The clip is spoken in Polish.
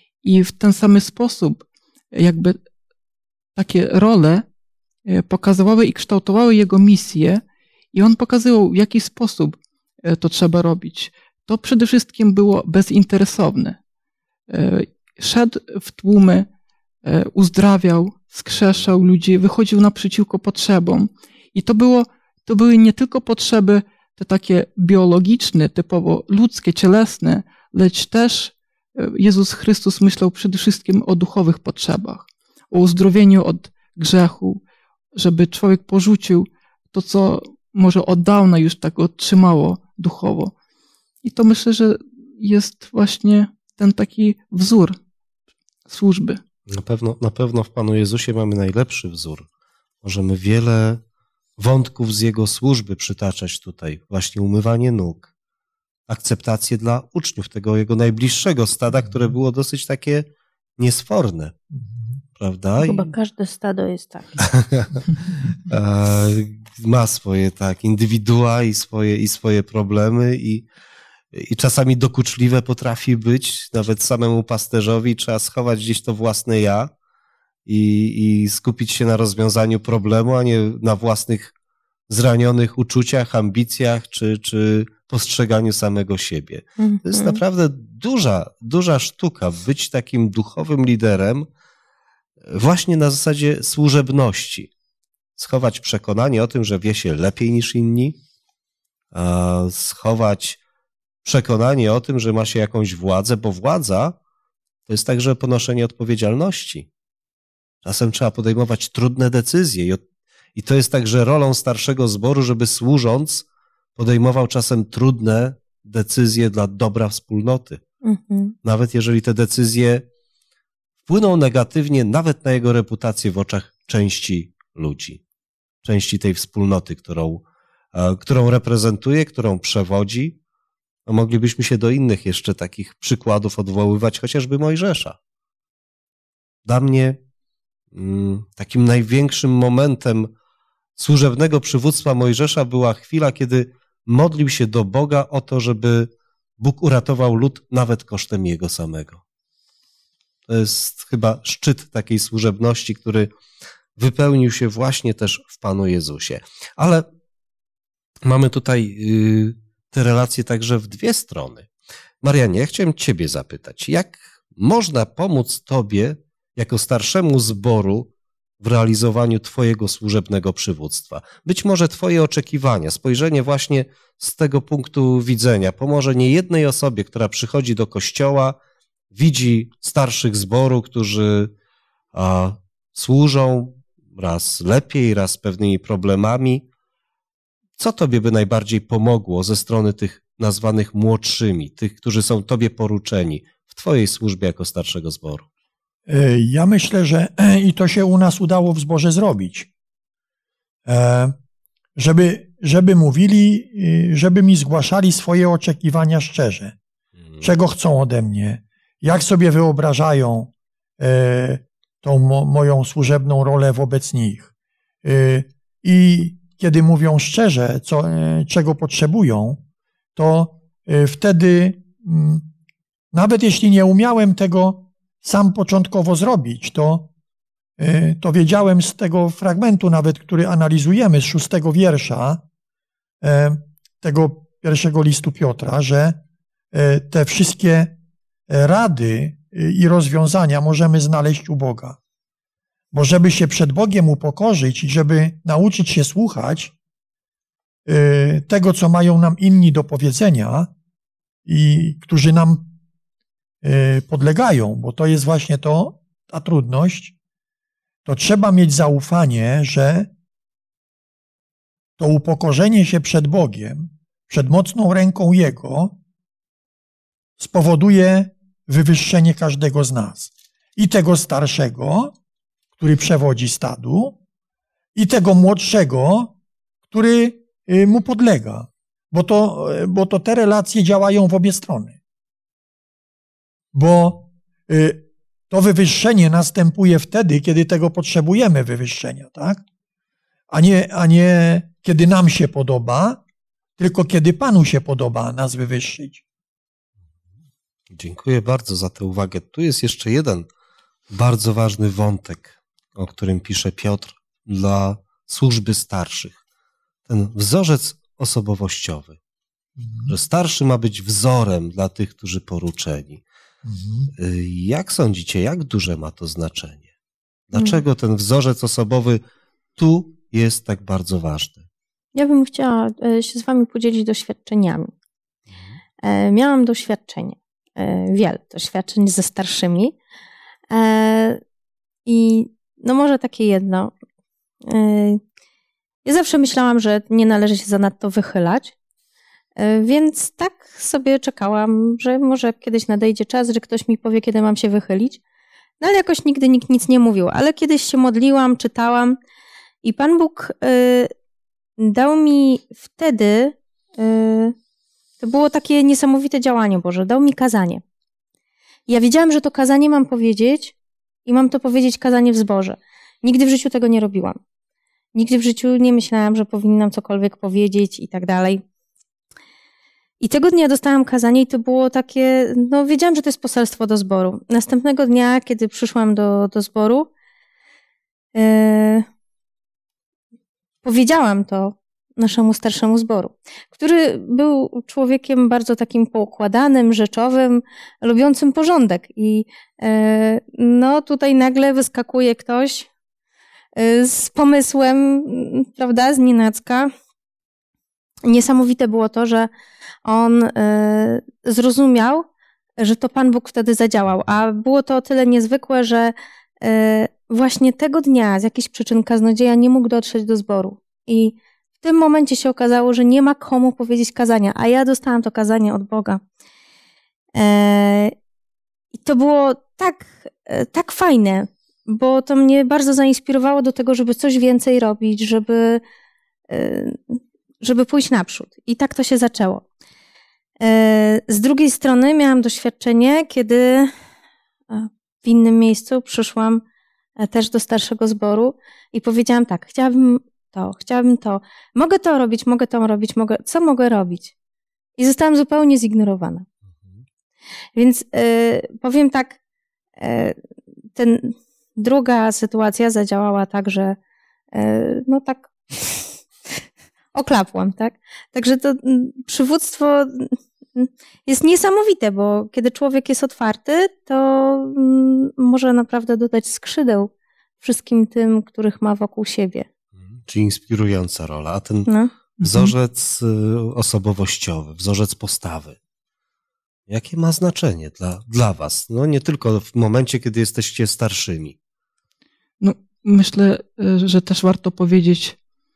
I w ten sam sposób, jakby takie role pokazywały i kształtowały jego misję, i on pokazywał, w jaki sposób to trzeba robić to przede wszystkim było bezinteresowne. E, szedł w tłumy, e, uzdrawiał, skrzeszał ludzi, wychodził naprzeciwko potrzebom. I to, było, to były nie tylko potrzeby te takie biologiczne, typowo ludzkie, cielesne, lecz też e, Jezus Chrystus myślał przede wszystkim o duchowych potrzebach, o uzdrowieniu od grzechu, żeby człowiek porzucił to, co może od dawna już tak otrzymało duchowo. I to myślę, że jest właśnie ten taki wzór służby. Na pewno, na pewno w Panu Jezusie mamy najlepszy wzór. Możemy wiele wątków z Jego służby przytaczać tutaj. Właśnie umywanie nóg, akceptację dla uczniów, tego Jego najbliższego stada, które było dosyć takie niesforne. Prawda? Chyba każde stado jest takie. Ma swoje tak, indywidua i swoje, i swoje problemy i, i czasami dokuczliwe potrafi być, nawet samemu pasterzowi trzeba schować gdzieś to własne ja i, i skupić się na rozwiązaniu problemu, a nie na własnych zranionych uczuciach, ambicjach czy, czy postrzeganiu samego siebie. To jest mhm. naprawdę duża, duża sztuka być takim duchowym liderem właśnie na zasadzie służebności. Schować przekonanie o tym, że wie się lepiej niż inni, schować przekonanie o tym, że ma się jakąś władzę, bo władza to jest także ponoszenie odpowiedzialności. Czasem trzeba podejmować trudne decyzje i to jest także rolą starszego zboru, żeby służąc podejmował czasem trudne decyzje dla dobra wspólnoty. Mhm. Nawet jeżeli te decyzje wpłyną negatywnie nawet na jego reputację w oczach części ludzi, części tej wspólnoty, którą, e, którą reprezentuje, którą przewodzi. No moglibyśmy się do innych jeszcze takich przykładów odwoływać, chociażby Mojżesza. Dla mnie mm, takim największym momentem służebnego przywództwa Mojżesza była chwila, kiedy modlił się do Boga o to, żeby Bóg uratował lud nawet kosztem jego samego. To jest chyba szczyt takiej służebności, który wypełnił się właśnie też w Panu Jezusie. Ale mamy tutaj y, te relacje także w dwie strony. Marianie, ja chciałem Ciebie zapytać, jak można pomóc Tobie jako starszemu zboru w realizowaniu Twojego służebnego przywództwa. Być może Twoje oczekiwania, spojrzenie właśnie z tego punktu widzenia pomoże nie jednej osobie, która przychodzi do kościoła, widzi starszych zboru, którzy a, służą raz lepiej, raz z pewnymi problemami. Co Tobie by najbardziej pomogło ze strony tych nazwanych młodszymi, tych, którzy są Tobie poruczeni w Twojej służbie jako starszego zboru? E, ja myślę, że i to się u nas udało w zborze zrobić. E, żeby, żeby mówili, żeby mi zgłaszali swoje oczekiwania szczerze. Mhm. Czego chcą ode mnie, jak sobie wyobrażają e, tą moją służebną rolę wobec nich. I kiedy mówią szczerze, co, czego potrzebują, to wtedy, mm, nawet jeśli nie umiałem tego sam początkowo zrobić, to, y, to wiedziałem z tego fragmentu nawet, który analizujemy, z szóstego wiersza e, tego pierwszego listu Piotra, że e, te wszystkie rady i rozwiązania możemy znaleźć u Boga. Bo żeby się przed Bogiem upokorzyć i żeby nauczyć się słuchać y, tego, co mają nam inni do powiedzenia i którzy nam Y, podlegają, bo to jest właśnie to, ta trudność, to trzeba mieć zaufanie, że to upokorzenie się przed Bogiem, przed mocną ręką Jego, spowoduje wywyższenie każdego z nas. I tego starszego, który przewodzi stadu, i tego młodszego, który y, mu podlega. Bo to, bo to te relacje działają w obie strony bo y, to wywyższenie następuje wtedy, kiedy tego potrzebujemy wywyższenia, tak? A nie, a nie kiedy nam się podoba, tylko kiedy Panu się podoba nas wywyższyć. Dziękuję bardzo za tę uwagę. Tu jest jeszcze jeden bardzo ważny wątek, o którym pisze Piotr dla służby starszych. Ten wzorzec osobowościowy. Mhm. Że starszy ma być wzorem dla tych, którzy poruczeni. Mhm. Jak sądzicie, jak duże ma to znaczenie? Dlaczego ten wzorzec osobowy tu jest tak bardzo ważny? Ja bym chciała e, się z Wami podzielić doświadczeniami. Mhm. E, miałam doświadczenie, e, wiele doświadczeń ze starszymi. I no może takie jedno. Ja zawsze myślałam, że nie należy się zanadto wychylać, E, więc tak sobie czekałam, że może kiedyś nadejdzie czas, że ktoś mi powie, kiedy mam się wychylić. No ale jakoś nigdy nikt nic nie mówił. Ale kiedyś się modliłam, czytałam i Pan Bóg y, dał mi wtedy, to było takie niesamowite działanie Boże, dał mi kazanie. Ja wiedziałam, że to kazanie mam powiedzieć i mam to powiedzieć kazanie w zborze. Nigdy w życiu tego nie robiłam. Nigdy w życiu nie myślałam, że powinnam cokolwiek powiedzieć i tak dalej. I tego dnia dostałam kazanie i to było takie, no wiedziałam, że to jest poselstwo do zboru. Następnego dnia, kiedy przyszłam do, do zboru, yy, powiedziałam to naszemu starszemu zboru, który był człowiekiem bardzo takim poukładanym, rzeczowym, lubiącym porządek. I yy, no tutaj nagle wyskakuje ktoś yy, z pomysłem, prawda, z nienacka. Niesamowite było to, że on y, zrozumiał, że to Pan Bóg wtedy zadziałał. A było to o tyle niezwykłe, że właśnie tego dnia z jakichś przyczyn kaznodzieja nie mógł dotrzeć do zboru. I w tym momencie się okazało, że nie ma komu powiedzieć kazania, a ja dostałam to kazanie od Boga. E, I to było tak, e, tak fajne, bo to mnie bardzo zainspirowało do tego, żeby coś więcej robić, żeby, e, żeby pójść naprzód. I tak to się zaczęło. Z drugiej strony miałam doświadczenie, kiedy w innym miejscu przyszłam też do starszego zboru i powiedziałam tak, chciałabym to, chciałabym to, mogę to robić, mogę to robić, mogę, co mogę robić? I zostałam zupełnie zignorowana. Więc y, powiem tak, y, ten, druga sytuacja zadziałała tak, że y, no tak oklapłam, tak? Także to mm, przywództwo jest niesamowite, bo kiedy człowiek jest otwarty, to mm, może naprawdę dodać skrzydeł wszystkim tym, których ma wokół siebie. Mhm. Czyli inspirująca rola. A ten no. wzorzec y, osobowościowy, wzorzec postawy, jakie ma znaczenie dla, dla Was? No nie tylko w momencie, kiedy jesteście starszymi. No, myślę, y, że też warto powiedzieć